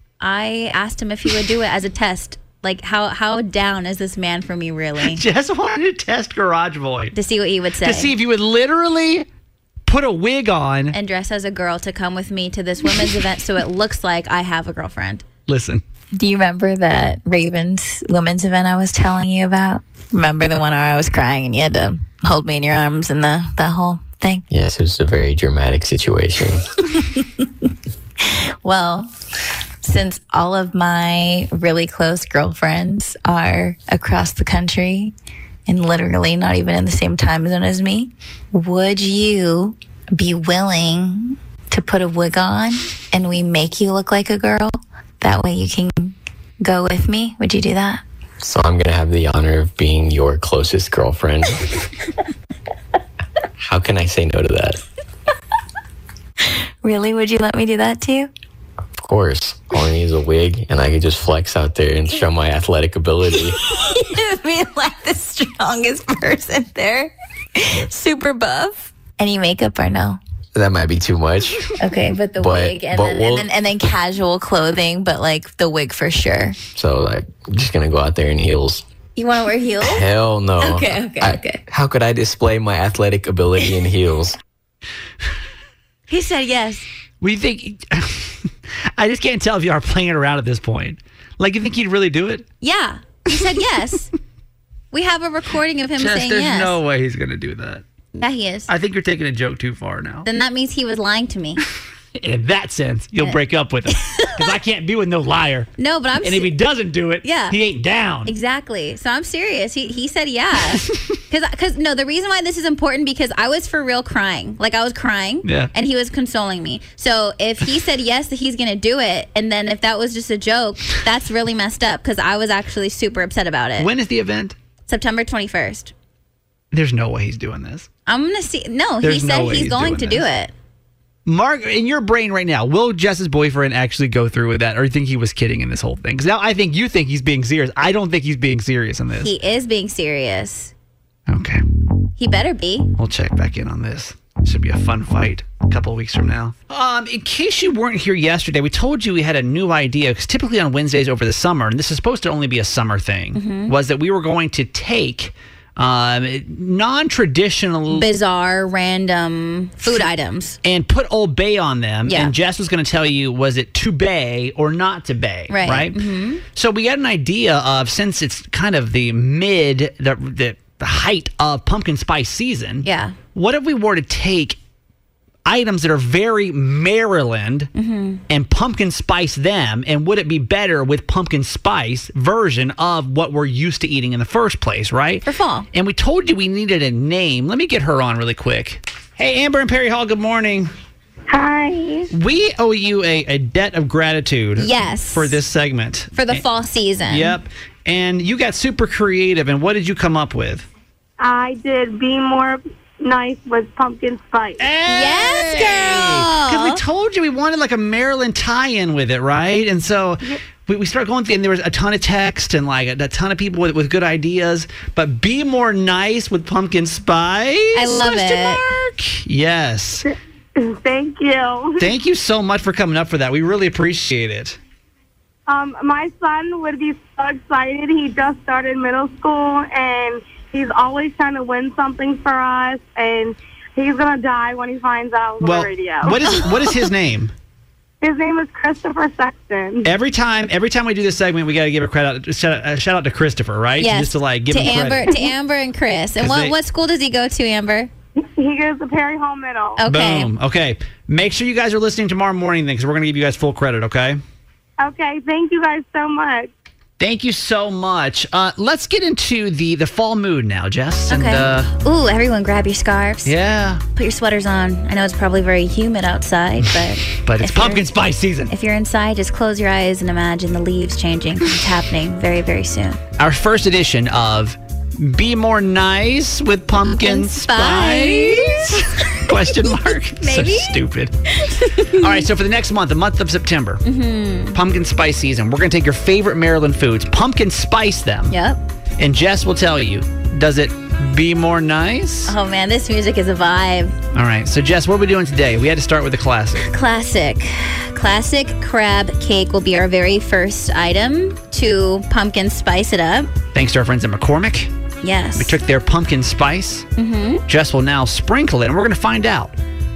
I asked him if he would do it as a test. Like how how down is this man for me really? Jess wanted to test Garage Void To see what he would say. to see if you would literally put a wig on. and dress as a girl to come with me to this women's event so it looks like I have a girlfriend. Listen, Do you remember that Ravens women's event I was telling you about? Remember the one where I was crying and you had to hold me in your arms and the that whole thing? Yes, it was a very dramatic situation. Well, since all of my really close girlfriends are across the country and literally not even in the same time zone as me, would you be willing to put a wig on and we make you look like a girl? That way you can go with me. Would you do that? so I'm going to have the honor of being your closest girlfriend. How can I say no to that? Really? Would you let me do that to you? Of course. All I need is a wig, and I could just flex out there and show my athletic ability. You'd be like the strongest person there. Super buff. Any makeup or no? that might be too much. Okay, but the But- wig and, but then, we'll- and then and then casual clothing, but like the wig for sure. So like, I'm just going to go out there in heels. You want to wear heels? Hell no. Okay, okay, I- okay. How could I display my athletic ability in heels? He said yes. we think. I just can't tell if you are playing it around at this point. Like, you think you'd really do it? Yeah. He said yes. we have a recording of him Jess, saying there's yes. no way he's going to do that. yeah, he is. I think you're taking a joke too far now. Then that means he was lying to me. And in that sense, you'll Yeah. break up with him because I can't be with no liar. No, but I'm And if he se- doesn't do it, Yeah. he ain't down. Exactly. So I'm serious. He, he said yeah. Cuz cuz no, the reason why this is important because I was for real crying. Like I was crying Yeah. and he was consoling me. So if he said yes that he's going to do it and then if that was just a joke, that's really messed up cuz I was actually super upset about it. When is the event? September 21st. There's no way he's doing this. I'm going to see No, he There's no said way he's, he's going doing to do this. it. Mark, in your brain right now, will Jess's boyfriend actually go through with that, or you think he was kidding in this whole thing? Because now I think you think he's being serious. I don't think he's being serious in this. He is being serious. Okay. He better be. We'll check back in on this. Should be a fun fight a couple of weeks from now. Um, in case you weren't here yesterday, we told you we had a new idea because typically on Wednesdays over the summer, and this is supposed to only be a summer thing, Mhm. was that we were going to take um, non-traditional Bizarre random food items. and put Old Bay on them. Yeah. And Jess was going to tell you was it to bay or not to bay, Right. right? Mm-hmm. Mhm. So we got an idea of since it's kind of the mid the the, the height of pumpkin spice season. Yeah. What if we were to take items that are very Maryland and pumpkin spice them and would it be better with pumpkin spice version of what we're used to eating in the first place, right? For fall. And we told you we needed a name. Let me get her on really quick. Hey Amber and Perry Hall, good morning. Hi. We owe you a, a debt of gratitude Yes. for this segment. For the fall season. Eh. Yep. And you got super creative and what did you come up with? I did be more nice with pumpkin spice. Yes, Because we told you we wanted like a Maryland tie-in with it, right? And so we, we started going through, and there was a ton of text and like a, a ton of people with, with good ideas. But be more nice with pumpkin spice. I love Question it. mark? Yes. Thank you. Thank you so much for coming up for that. We really appreciate it. Um, my son would be so excited. He just started middle school, and he's always trying to win something for us. And he's gonna die when he finds out on Well, the radio. what is what is his name? His name is Christopher Sexton. Every time, every time we do this segment, we got to give a credit out, shout, uh, shout out to Christopher, right? Yes. Just to like give to him Amber, credit. to Amber and Chris. And 'Cause what they- what school does he go to, Amber? He goes to Perry Hall Middle. Okay. Boom. Okay. Make sure you guys are listening tomorrow morning then, because we're going to give you guys full credit. Okay. Eh. Okay, thank you guys so much. Thank you so much. Uh, let's get into the the fall mood now, Jess. Okay. Ooh, everyone, grab your scarves. uh, Yeah. Put your sweaters on. I know it's probably very humid outside, but but it's if you're- pumpkin spice season. if you're inside, just close your eyes and imagine the leaves changing. 'cause It's happening very, very soon. Our first edition of "Be More Nice with Pumpkin, Spice." Question mark. Maybe? So stupid. All right. So for the next month, the month of September, Mm-hmm. pumpkin spice season. We're going to take your favorite Maryland foods, pumpkin spice them. Yep. And Jess will tell you, does it be more nice? Oh man, this music is a vibe. All right. So Jess, what are we doing today? We had to start with a classic. Classic. Classic crab cake will be our very first item to pumpkin spice it up. Thanks to our friends at McCormick. Yes. We took their pumpkin spice. Mm-hmm. Jess will now sprinkle it, and we're going to find out